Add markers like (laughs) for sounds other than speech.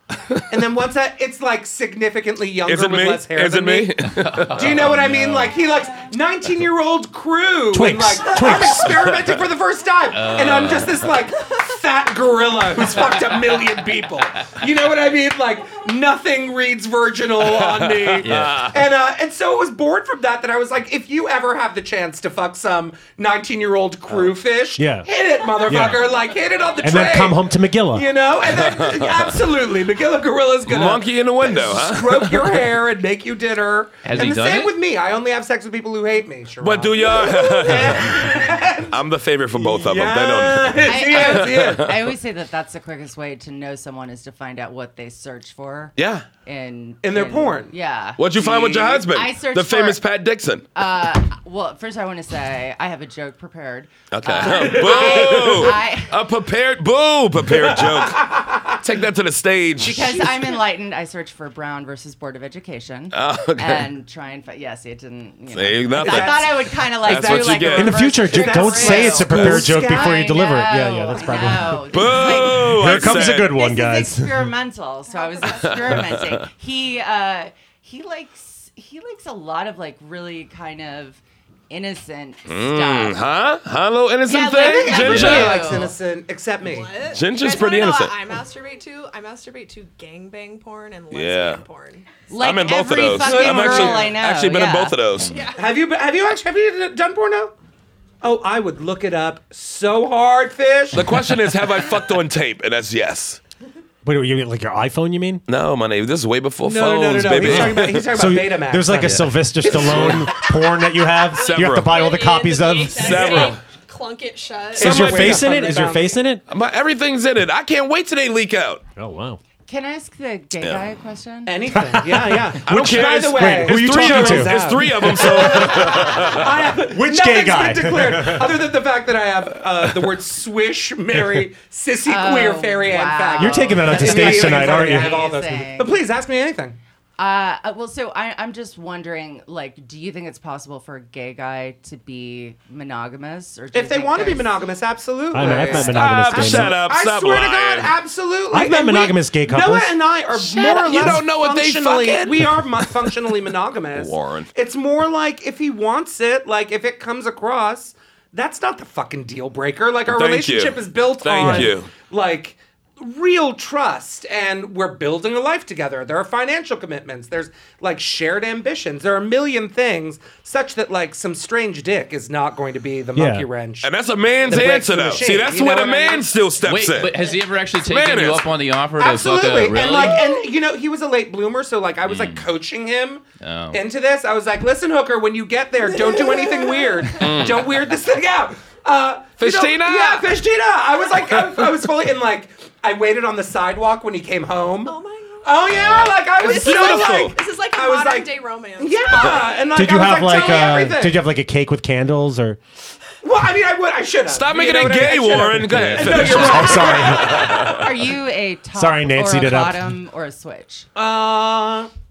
And then once I, it's like significantly younger Is it with me? less hair Is it than me? (laughs) Oh, Do you know what I mean? Like he likes 19 year old crew. Twix, And like I'm experimenting for the first time. and I'm just this like fat gorilla who's fucked a million people. You know what I mean? Like nothing reads virginal on me. And uh, and so it was born from that that I was like, if you ever have the chance to fuck some 19 year old crew fish, Yeah. hit it, motherfucker. Yeah. Like hit it on the And train. then come home to Megillah. You know, and then (laughs) absolutely, McGilla Gorilla's gonna Monkey in the (laughs) window, huh? stroke your hair and make you dinner. Has and he the done same it? with me. I only have sex with people who hate me. Sure. But do (laughs) y'all? (laughs) I'm the favorite for both of them. They don't. Yes, yes, yes. I always say that that's the quickest way to know someone is to find out what they search for. Yeah. In In their porn. Yeah. What'd you find with your husband? I searched the famous for- Pat Dixon. Uh, Well, first I want to say I have a joke prepared. okay. uh, (laughs) boo! I- A prepared boo prepared joke. Take that to the stage. Because I'm enlightened, I search for Brown versus Board of Education and try and find. Yeah, see, it didn't. You know. See, Oh, nothing. I thought I would kind of like That's do what you like a get. In the reverse future, ju- search. don't say it's a prepared Blue joke before sky. you deliver it. Yeah, No, yeah, that's I probably. (laughs) know. Boo! I Here comes a said. good one, this is guys. experimental, so (laughs) I was experimenting. he uh, he likes he likes a lot of like really kind of innocent Mm, stuff. Huh? Huh? Little innocent Yeah, like- thing? Ginger? Everybody Yeah. likes innocent except me. Ginger's Uh, You guys pretty wanna know what I masturbate to. I masturbate to gangbang porn and lesbian Yeah. porn. Like I'm in both of every those. fucking I'm actually, girl I know. actually been yeah. in both of those. Have you been- have you actually have you done porno? Oh, I would look it up so hard, fish. The question is, have I fucked on tape? And that's yes. Wait, you mean like your iPhone? You mean? No, my name. This is way before no, no, phones, no, no, no. baby. He's talking about, he's talking So about Betamax. there's like (laughs) a Sylvester Stallone porn that you have. You have Several. to buy all the copies of. Several. Clunk it shut. Is your Somebody- face in it? Is your face in it? My, everything's in it. I can't wait till they leak out. Oh wow. Can I ask the gay guy a question? (laughs) anything. Yeah, yeah. I don't Which, care. by the It's- way, wait, who you It's three talking of to? them. It's out. three of them. (laughs) So I have, (laughs) Which gay nothing's guy? Been declared, (laughs) other than the fact that I have uh, the word swish, Mary, sissy, queer, fairy, Oh, wow. and fag. You're taking that out to Yeah, stage yeah, tonight, yeah, aren't yeah, I have you? all those. Amazing. But please ask me anything. Uh, uh, well, so I, I'm just wondering, like, do you think it's possible for a gay guy to be monogamous, or do If you they think want to be there's- monogamous, absolutely. I know, I've met monogamous stop. gay Shut men. up. I Stop swear lying. to God, absolutely. I've met And we- monogamous gay couples. Noah and I are more or less. You don't know what they functionally- fucking- We are mo- functionally monogamous. Warren. It's more like if he wants it, like if it comes across, that's not the fucking deal breaker. Like our Thank relationship you. is built Thank on you. like real trust and we're building a life together there are financial commitments there's like shared ambitions there are a million things such that like some strange dick is not going to be the Yeah. monkey wrench and that's a man's breaks answer, in the though. shade, See, that's you know when what a I man mean? still steps Wait, in. but has he ever actually taken you Manners. up on the offer to Absolutely. fuck a really? And like and you know, he was a late bloomer, so like I was like coaching him Oh. into this. I was like, listen, hooker, when you get there, don't do (laughs) anything weird. Don't weird this thing out. Uh you know- Fishtina! yeah, Fishtina. I was like I, I was fully in like I waited on the sidewalk when he came home. Oh my god. Oh yeah, like I was This is so beautiful. like This is like a I was modern like- day romance. Yeah, and like Did you I was have like, like tell me uh, everything. did you have like a cake with candles or? Well, I mean, I would, I should have. Stop making it gay, Warren. Go ahead. (laughs) No, finish. you're right. (laughs) I'm sorry. Are you a top Sorry, Nancy or a did up. bottom or a switch? Uh,